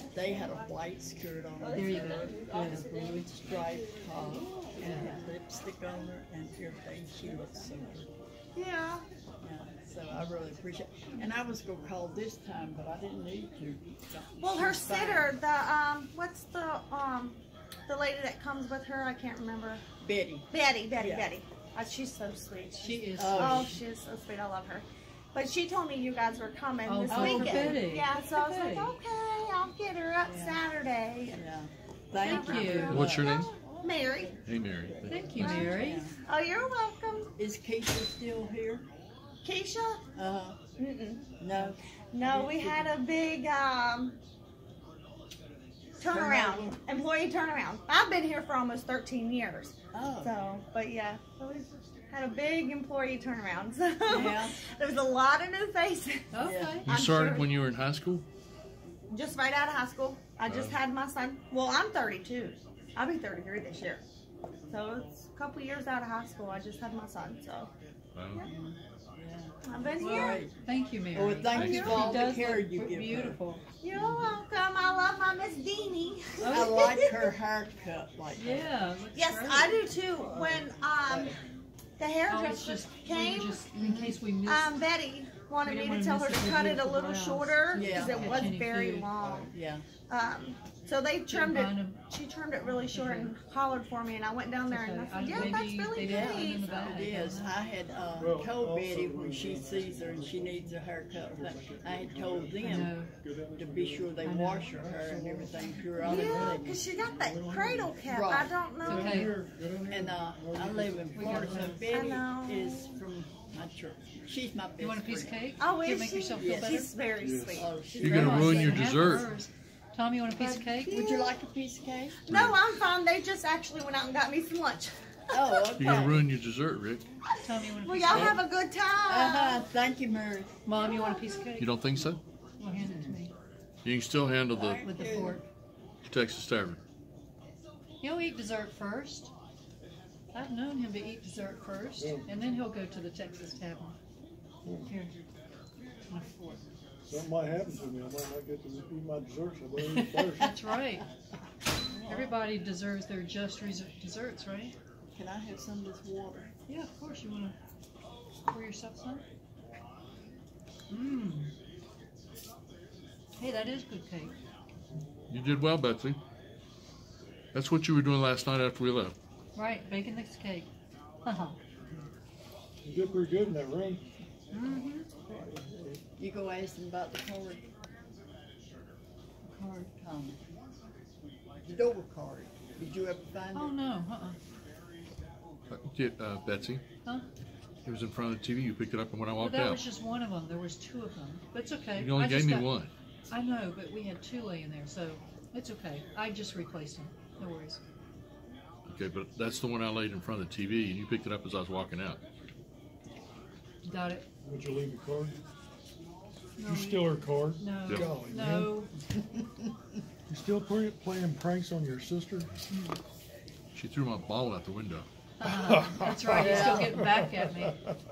they had a white skirt on. There you go. And a blue striped top and had lipstick on her and everything. She looked so good. Yeah. Yeah, so I really appreciate. it. And I was gonna call this time, but I didn't need to. Well, her sitter, the um, what's the um, the lady that comes with her? I can't remember. Betty. Betty, Betty, Yeah. Betty. Uh, she's so sweet. She is. Oh, Oh, she- she is so sweet. I love her. But she told me you guys were coming Oh, this good for weekend. Betty. Yeah, so I was like, okay, I'll get her up Yeah. Saturday. Yeah. Thank Thank you. you. What's your much. name? Mary. Hey, Mary. Thank you, Mary. Oh, you're welcome. Is Keisha still here? Keisha? Uh, Mm-mm. no. No, we had a big um, turnaround, employee turnaround. I've been here for almost 13 years. Oh. So, but yeah, so we had a big employee turnaround. So Yeah. there was a lot of new faces. Okay. You I'm started sure. when you were in high school? Just right out of high school. I just Wow. had my son. Well, I'm 32. I'll be 33 this year. So it's a couple years out of high school. I just had my son. So Wow. Yeah. I've been All here. Thank you, Mary. Well, thank you for all the care you give her. Beautiful. You're welcome. I love my Miss Deanie. I like her haircut like that. Yeah. Yes, great. I do too. When um the Oh, hairdresser just, came, just in case we missed. um Betty wanted me to tell her to cut it a little blouse. shorter Yeah. because it was very food. long. Yeah. Um, so they trimmed it. find 'em. She trimmed it really short and hollered for me, and I went down there and I said, "Yeah, maybe that's really they didn't put it in pretty." It is. I had uh, Well, told Betty when she sees her and she needs a haircut, but I had told them to be sure they wash her hair and everything periodically. Yeah, because she got that cradle cap. I don't know. Okay. And uh, I live in Florida, so I Betty know. is from my church. She's my best You want a piece of friend. cake? Oh, Here, is make she? yourself feel Yes. better. She's very Yes. sweet. Oh, she's You're gonna ruin your Half of dessert. Hers. Tom, you want a piece of cake? Would you like a piece of cake? No, I'm fine. They just actually went out and got me some lunch. Oh, okay. You're gonna ruin your dessert, Rick. Tom, you want a Well, y'all have a good time. Uh-huh. Thank you, Mary. Mom, you want a piece of cake? You don't think so? Well, hand it to me You can still handle the with the fork. Texas Tavern. He'll eat dessert first. I've known him to eat dessert first, and then he'll go to the Texas Tavern. Here. My fork. Something might happen to me. I might not get to eat my desserts. I better eat first. That's right. Everybody deserves their just desserts, right? Can I have some of this water? Yeah, of course. You want to pour yourself some? Mmm. Hey, that is good cake. You did well, Betsy. That's what you were doing last night after we left. Right, baking this cake. Uh-huh. You did pretty good in that room. Mm-hmm. You go ask them about the card. Card, um, the door card. Did you ever find Oh it? no, uh-uh. Uh, Get uh, Betsy. Huh? It was in front of the TV. You picked it up and when I Well, walked that out. was just one of them. There was two of them, but it's okay. You only I gave just me got- one. I know, but we had two laying there, so it's okay. I just replaced them. No worries. Okay, but that's the one I laid in front of the TV, and you picked it up as I was walking out. Got it. Would you leave the card? No, You steal her card? no, Yeah. Golly, no. You still pre- playing pranks on your sister? She threw my ball out the window. Uh, that's right. He's still getting back at me.